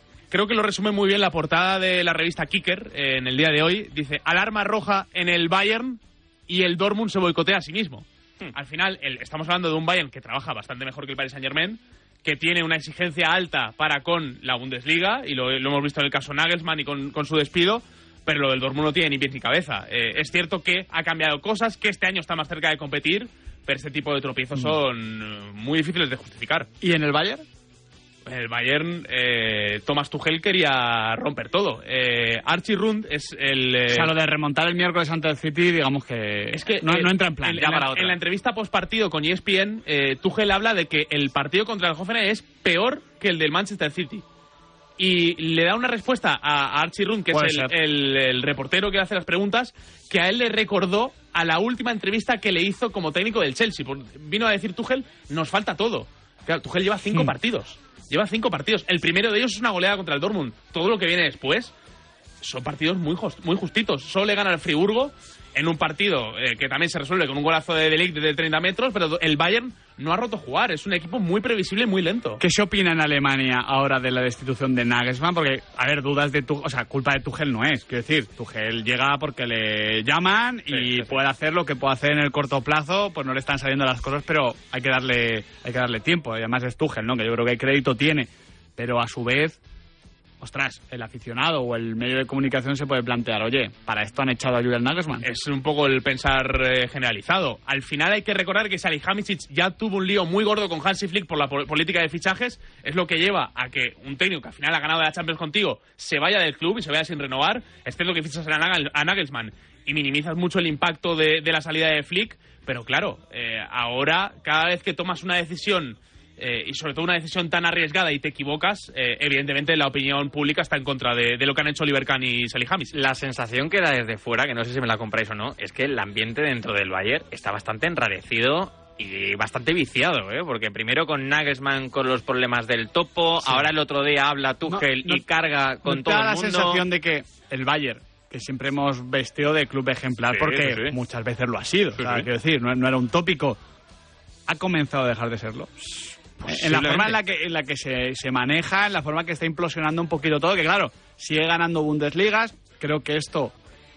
Creo que lo resume muy bien la portada de la revista Kicker en el día de hoy. Dice, alarma roja en el Bayern y el Dortmund se boicotea a sí mismo. Al final, el- estamos hablando de un Bayern que trabaja bastante mejor que el Paris Saint-Germain, que tiene una exigencia alta para con la Bundesliga, y lo, lo hemos visto en el caso Nagelsmann y con, con su despido, pero lo del Dortmund no tiene ni pies ni cabeza. Eh, es cierto que ha cambiado cosas, que este año está más cerca de competir, pero este tipo de tropiezos son eh, muy difíciles de justificar. ¿Y en el Bayern? El Bayern, eh, Thomas Tuchel quería romper todo. Eh, Archie Rund es el... eh, o sea, lo de remontar el miércoles ante el City, digamos que, es que no, eh, no entra en plan. En, ya en para la, otra. en la entrevista post partido con ESPN, eh, Tuchel habla de que el partido contra el Hoffenheim es peor que el del Manchester City. Y le da una respuesta a, a Archie Rund, que Puede es el, ser. el- el reportero que hace las preguntas, que a él le recordó a la última entrevista que le hizo como técnico del Chelsea. Por- vino a decir Tuchel, nos falta todo. Claro, Tuchel lleva cinco Hmm. partidos. Lleva cinco partidos. El primero de ellos es una goleada contra el Dortmund. Todo lo que viene después son partidos muy, jus- muy justitos. Solo le gana el Friburgo en un partido eh, que también se resuelve con un golazo de Delict de 30 metros, pero el Bayern no ha roto jugar. Es un equipo muy previsible y muy lento. ¿Qué se opina en Alemania ahora de la destitución de Nagelsmann? Porque, a ver, dudas de tu, o sea, culpa de Tuchel no es. Quiero decir, Tuchel llega porque le llaman y Sí, sí, sí. puede hacer lo que puede hacer en el corto plazo, pues no le están saliendo las cosas, pero hay que darle, hay que darle tiempo. Y además es Tuchel, ¿no? Que yo creo que el crédito tiene. Pero a su vez, ostras, el aficionado o el medio de comunicación se puede plantear, oye, para esto han echado a Julian Nagelsmann. Es un poco el pensar eh, generalizado. Al final hay que recordar que Salihamidzic ya tuvo un lío muy gordo con Hansi Flick por la po- política de fichajes. Es lo que lleva a que un técnico que al final ha ganado la Champions contigo se vaya del club y se vaya sin renovar. Este es lo que fichas a, Nagel- a Nagelsmann. y minimizas mucho el impacto de, de la salida de Flick, pero claro, eh, ahora cada vez que tomas una decisión eh, y sobre todo una decisión tan arriesgada y te equivocas, eh, evidentemente la opinión pública está en contra de, de lo que han hecho Oliver Kahn y Salihamidzic. La sensación que da desde fuera, que no sé si me la compráis o no, es que el ambiente dentro del Bayern está bastante enrarecido y bastante viciado, ¿eh? Porque primero con Nagelsmann con los problemas del topo, Sí. ahora el otro día habla Tuchel No, no- y carga con ¿No todo da el la mundo. sensación de que el Bayern, que siempre hemos vestido de club ejemplar, Sí, porque sí, muchas veces lo ha sido, o sea, sí. quiero decir, no, no era un tópico, ha comenzado a dejar de serlo. En la forma en la que, en la que se, se maneja, en la forma que está implosionando un poquito todo, que claro, sigue ganando Bundesligas, creo que esto